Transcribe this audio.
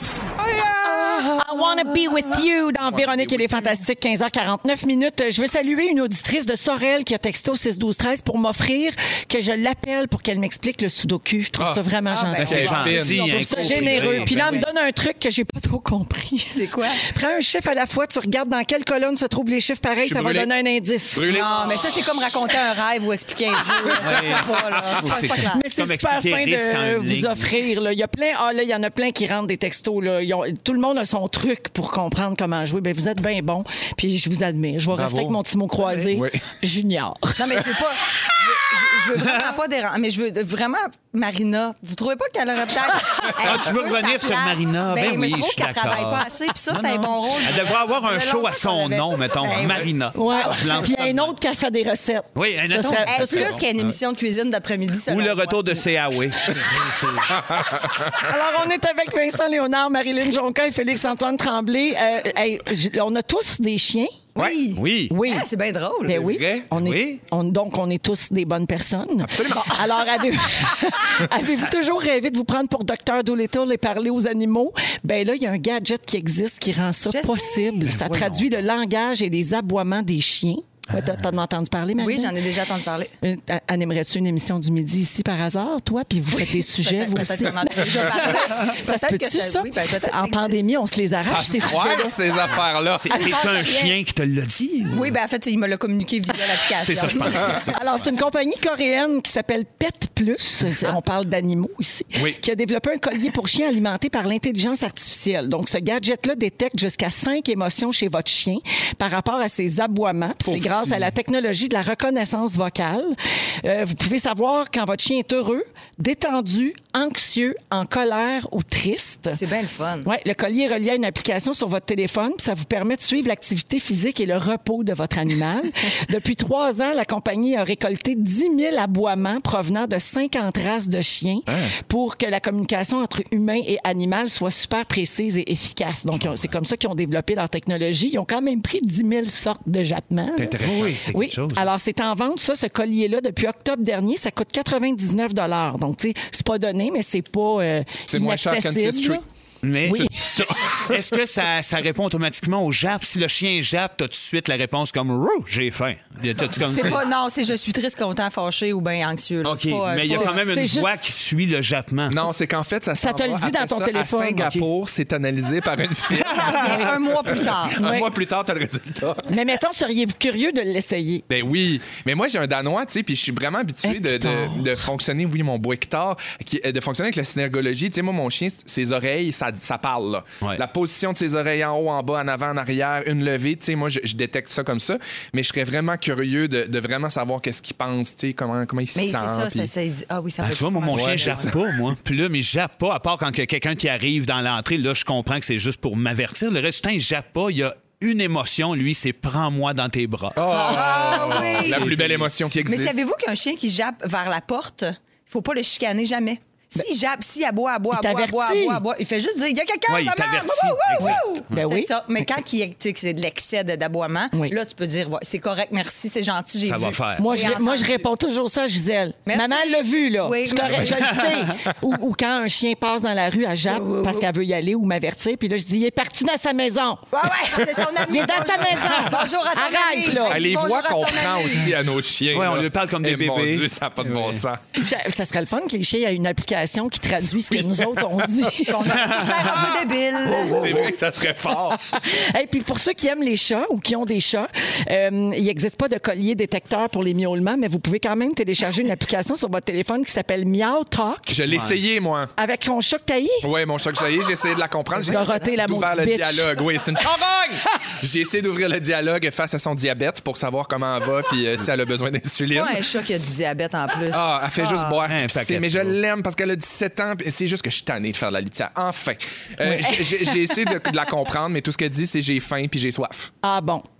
I wanna be with you dans Véronique et les Fantastiques, 15h49 minutes. Je veux saluer une auditrice de Sorel qui a texté au 6 12 13 pour m'offrir que je l'appelle pour qu'elle m'explique le sudoku. Je trouve ça vraiment gentil. ben, c'est bon. gentil. On Je trouve ça généreux. Puis là, elle me donne un truc que j'ai pas trop compris. C'est quoi? Prends un chiffre à la fois, tu regardes dans quelle colonne se trouvent les chiffres pareils, Je suis ça brûlé. va donner un indice. Brûlé. Non, mais ça, c'est comme raconter un rêve ou expliquer un jeu. là. Ça, c'est pas, là. C'est pas- c'est pas clair. Mais c'est Comme super fin expliquer risque en de ligne. vous offrir. là. Il y a plein, ah là, il y en a plein qui rentrent des textos. Là. Ils ont- tout le monde a son truc pour comprendre comment jouer. Ben, vous êtes bien bon. Puis je vous admire. Je vais rester avec mon petit mot croisé. Oui. Junior. Non, mais je veux pas. Je veux, je- je veux vraiment pas déranger. Mais je veux vraiment. Marina, vous trouvez pas qu'elle aurait peut-être. Ah, tu veux un peu revenir sa sur place? Marina? Ben mais oui, je trouve je suis qu'elle travaille d'accord. pas assez. Puis ça, c'est Non, un non. bon rôle. Elle devrait avoir Ça un faisait show à longtemps qu'on son l'avait nom, pas. mettons. Ben oui. Marina. Ah, Ouais. Je lance Puis il y ça a de un même. autre qui a fait des recettes. Oui, un Ça autre. serait- Eh, ça serait plus bon. qu'il y a une émission de cuisine d'après-midi. Ou selon le moi. retour de CAW. Alors, on est avec Vincent Léonard, Marilyn Jonca et Félix-Antoine Tremblay. Euh, hey, j- on a tous des chiens. Oui. Oui. Oui. Ah, c'est bien drôle. Ben oui. vrai? On est, Oui. on- donc, on est tous des bonnes personnes. Absolument. Alors, avez- avez-vous toujours rêvé de vous prendre pour Docteur Doolittle et parler aux animaux? Ben là, il y a un gadget qui existe qui rend ça Je sais. possible. Ça traduit le langage et les aboiements des chiens. Ouais, t'as- T'en as entendu parler, Oui, Marie? j'en ai déjà entendu parler. Anne, aimerais-tu une émission du midi ici par hasard, toi? Puis vous faites des sujets, vous Peut-être aussi. qu'on en a déjà parlé. Ça se Peut-être que peut-tu, ça? oui, ben, peut-être que ça en existe. pandémie, on se les arrache, ces sujets-là. Ah, Ouais, ces affaires-là. Ah, C'est- C'est un chien qui te l'a dit. Oui, ben en fait, il me l'a communiqué via l'application. C'est ça, je pense. Alors, c'est une compagnie coréenne qui s'appelle Pet Plus. On parle d'animaux ici. Oui. Qui a développé un collier pour chiens alimenté par l'intelligence artificielle. Donc, ce gadget-là détecte jusqu'à cinq émotions chez votre chien par rapport à ses aboiements. Puis C'est grâce grâce à la technologie de la reconnaissance vocale. Euh, vous pouvez savoir quand votre chien est heureux, détendu, anxieux, en colère ou triste. C'est bien le fun. Ouais, le collier est relié à une application sur votre téléphone. puis Ça vous permet de suivre l'activité physique et le repos de votre animal. Depuis trois ans, la compagnie a récolté 10 000 aboiements provenant de 50 races de chiens pour que la communication entre humains et animal soit super précise et efficace. Donc, ils ont- c'est comme ça qu'ils ont développé leur technologie. Ils ont quand même pris 10 000 sortes de jappements. là. Intéressant. Oui, c'est Oui, alors c'est en vente, ça, ce collier-là, depuis octobre dernier, ça coûte 99 Donc, tu sais, c'est pas donné, mais c'est pas euh, C'est moins cher inaccessible, qu'Ancestry. là. Mais Oui. est-ce que ça, ça répond automatiquement au jappe? Si le chien jappe, t'as tout de suite la réponse comme Rouh, j'ai faim. T'as-tu comme C'est ça? pas, non, c'est je suis triste, content, fâché ou bien anxieux. là. OK, C'est pas, euh, mais c'est il y a pas- quand même une c'est voix juste- qui suit le jappement. Non, c'est qu'en fait, ça, Ça s'en te le va dit dans après ton ça, téléphone. À Singapour, c'est analysé par une fille. Ça vient un mois plus tard. Un Oui. mois plus tard, t'as le résultat. Mais mettons, seriez-vous curieux de l'essayer? Ben oui, mais moi j'ai un Danois, tu sais, puis je suis vraiment habitué de, de, de fonctionner, oui, mon bois Hector, qui, euh, de fonctionner avec la synergologie. Tu sais, moi, mon chien, c- ses oreilles, ça, ça parle. là. Ouais. La position de ses oreilles en haut, en bas, en avant, en arrière, une levée, tu sais, moi, je, je détecte ça comme ça, mais je serais vraiment curieux de, de vraiment savoir qu'est-ce qu'il pense, tu sais, comment, comment il se Mais c'est sent. ça, puis- ça, ça, il dit- Ah oui, ça Ah, fait tu vois, moi, mon chien jappe pas, moi. Plume, il jappe pas, à part quand que quelqu'un qui arrive dans l'entrée, là, je comprends que c'est juste pour m'avertir. Le reste du temps, il jappe pas, il y a une émotion, lui, c'est prends-moi dans tes bras. Ah oui! La plus belle émotion qui Mais existe. savez-vous qu'un chien qui jappe vers la porte, il faut pas le chicaner jamais. Ben, S'il jappe, s'il aboie, aboie, Il aboie, aboie, t'avertit. aboie, aboie, il fait juste dire, il y a quelqu'un, Ouais, il maman! t'avertit. Wouh, wouh, wouh, Exact. wouh. Ben C'est oui. ça. Mais quand il, tu sais, que c'est de l'excès de- d'aboiement, Oui. là, tu peux dire, ouais, c'est correct, merci, c'est gentil, j'ai Ça vu. va faire. Moi J'ai je, moi, je entendu. réponds toujours ça à Gisèle. Merci. Maman l'a vu, là. Oui, C'est correct, oui. je le sais. Ou, ou quand un chien passe dans la rue à Jacques parce qu'elle veut y aller ou m'avertir, puis là, je dis, il est parti dans sa maison. Ouais, ouais, c'est son ami. Il est dans sa maison. Bonjour à ton Arrête, ami. là. Ah, les Bonjour voix à son qu'on ami. prend aussi à nos chiens. Ouais, on là. lui parle comme des Eh, Mon bébés. Dieu, ça n'a pas de bon sens. Je- Ça serait le fun que les chiens aient une application qui traduit ce que nous autres on dit. On aurait tout l'air un peu débile. C'est vrai que ça serait fort. Et puis pour ceux qui aiment les chats ou qui ont des chats, euh, il n'existe pas de collier détecteur pour les miaulements, mais vous pouvez quand même télécharger une application sur votre téléphone qui s'appelle Miau Talk Je l'ai essayé, moi. avec ton chat que t'as eu. Ouais, mon choc jaillit, j'ai essayé de la comprendre. J'ai Dorothée, la d'ouvrir le maudite bitch. dialogue. Oui, c'est une charogne! j'ai essayé d'ouvrir le dialogue face à son diabète pour savoir comment elle va puis euh, si elle a besoin d'insuline. Pas un chat qui a du diabète en plus. Ah, elle fait juste boire. puis Un paquet c'est- de mais je fois. l'aime parce qu'elle a 17 ans. puis C'est juste que je suis tanné de faire de la litière. Enfin. Euh, j'ai- j'ai j'ai essayé de, de la comprendre, mais tout ce qu'elle dit, c'est j'ai faim puis j'ai soif. Ah bon.